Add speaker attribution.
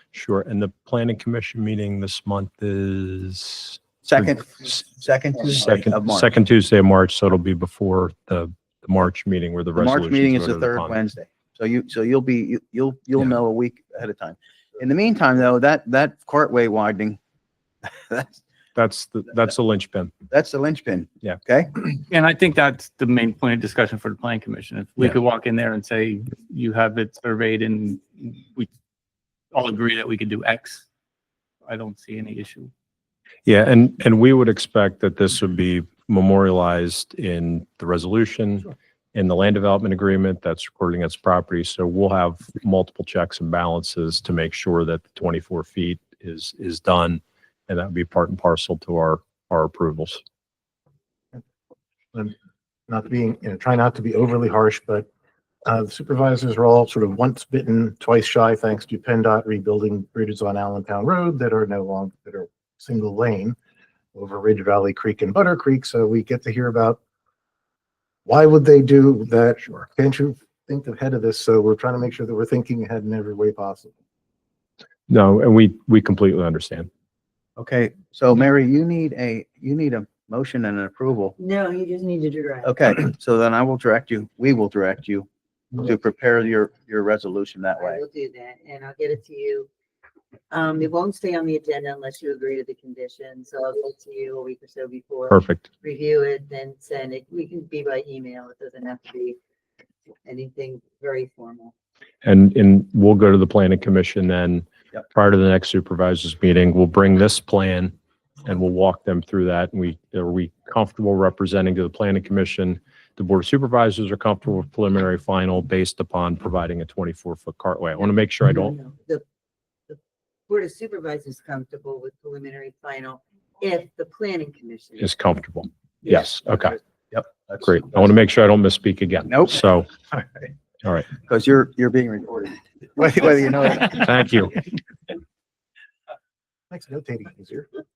Speaker 1: sure. And the planning commission meeting this month is
Speaker 2: Second, second Tuesday of
Speaker 1: second,
Speaker 2: March.
Speaker 1: second Tuesday of March. So it'll be before the, the March meeting where the
Speaker 2: The March
Speaker 1: resolution.
Speaker 2: meeting is the third Wednesday. So you, so you'll be, you- you'll, you'll
Speaker 1: Yeah.
Speaker 2: know a week ahead of time. In the meantime, though, that, that cartway widening, that's,
Speaker 1: That's, the that's the linchpin.
Speaker 2: that's the linchpin.
Speaker 1: Yeah.
Speaker 2: Okay?
Speaker 3: And I think that's the main point of discussion for the planning commission. If we
Speaker 1: Yeah.
Speaker 3: could walk in there and say, you have it surveyed and we all agree that we could do X, I don't see any issue.
Speaker 1: Yeah, and, and we would expect that this would be memorialized in the resolution, in the land development agreement that's recording its property. So we'll have multiple checks and balances to make sure that the 24 feet is, is done. And that would be part and parcel to our, our approvals.
Speaker 4: not to being, you know, try not to be overly harsh, but uh, the supervisors are all sort of once bitten, twice shy, thanks to PennDOT rebuilding bridges on Allentown Road that are no longer, that are single lane over Ridge Valley Creek and Butter Creek. So we get to hear about why would they do that? Sure. Can't you think ahead of this? So we're trying to make sure that we're thinking ahead in every way possible.
Speaker 1: No, and we, we completely understand.
Speaker 2: Okay, so Mary, you need a, you need a motion and an approval.
Speaker 5: no, you just need to direct.
Speaker 2: Okay, so then I will direct you, we will direct you to prepare your, your resolution that
Speaker 5: I
Speaker 2: way.
Speaker 5: will do that and I'll get it to you. Um, it won't stay on the agenda unless you agree to the conditions. So I'll get it to you a week or so before.
Speaker 1: Perfect.
Speaker 5: review it, then send it. We can be by email. It doesn't have to be anything very formal.
Speaker 1: And, and we'll go to the planning commission then
Speaker 2: Yep.
Speaker 1: prior to the next supervisors meeting. We'll bring this plan and we'll walk them through that. And we, are we comfortable representing to the planning commission? The board of supervisors are comfortable with preliminary final based upon providing a 24 foot cartway. I want to make sure I don't,
Speaker 5: The, the Board of Supervisors is comfortable with preliminary final if the planning commission.
Speaker 1: is comfortable. Yes. Okay.
Speaker 2: That's
Speaker 1: Great. I want to make sure I don't misspeak again.
Speaker 2: Nope.
Speaker 1: So,
Speaker 2: Because you're, you're being recorded, whether whether you know it.
Speaker 1: thank you.
Speaker 4: Makes notating easier.